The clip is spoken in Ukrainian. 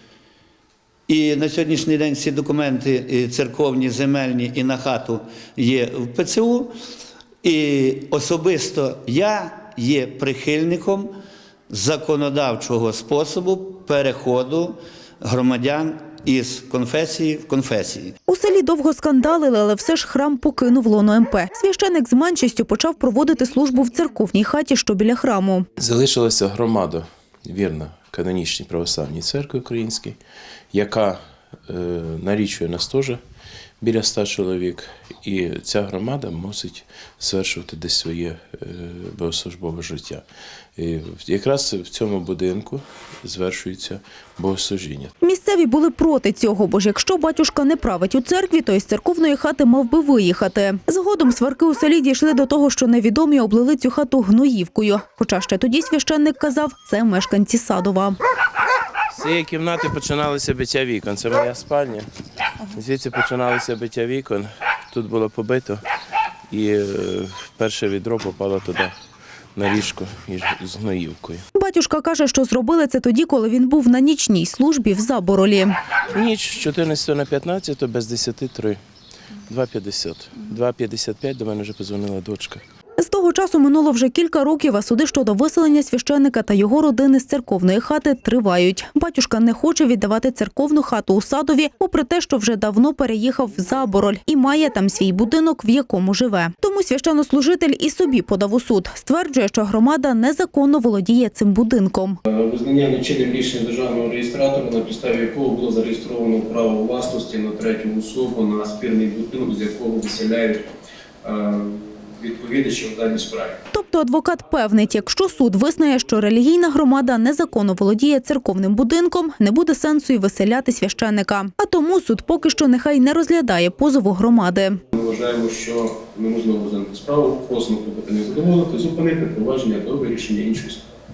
І на сьогоднішній день всі документи церковні, земельні і на хату є в ПЦУ. І особисто я є прихильником законодавчого способу переходу громадян із конфесії в конфесії. У селі довго скандалили, але все ж храм покинув лоно МП. Священик з меншістю почав проводити службу в церковній хаті, що біля храму. Залишилася громада, вірна канонічній православній церкві українській, яка нарічує нас теж біля ста чоловік, і ця громада мусить звершувати десь своє е, богослужбове життя. І якраз в цьому будинку звершується богослужіння. Місцеві були проти цього, бо ж якщо батюшка не править у церкві, то із церковної хати мав би виїхати. Згодом сварки у селі дійшли до того, що невідомі облили цю хату гноївкою. Хоча ще тоді священник казав, це мешканці Садова. Цієї кімнати починалося биття вікон. Це моя спальня. Звідси починалося биття вікон. Тут було побито, і е, перше відро попало туди на ліжко із з гноївкою. Батюшка каже, що зробили це тоді, коли він був на нічній службі в Заборолі. Ніч з 14 на 15 без 10 3. 2,50. 2,55 до мене вже позвонила дочка. Того часу минуло вже кілька років, а суди щодо виселення священника та його родини з церковної хати тривають. Батюшка не хоче віддавати церковну хату у садові, попри те, що вже давно переїхав в Забороль і має там свій будинок, в якому живе. Тому священнослужитель і собі подав у суд. Стверджує, що громада незаконно володіє цим будинком. Визнання нечинним рішення державного реєстратора, на підставі якого було зареєстровано право власності на третю особу на спірний будинок, з якого виселяють е, відповідачів в даній справі. Тобто адвокат певнить, якщо суд визнає, що релігійна громада незаконно володіє церковним будинком, не буде сенсу і виселяти священника. А тому суд поки що нехай не розглядає позову громади. Ми вважаємо, що неможливо розглянути справу, просимо клопотання задоволити, зупинити провадження до вирішення іншої справи.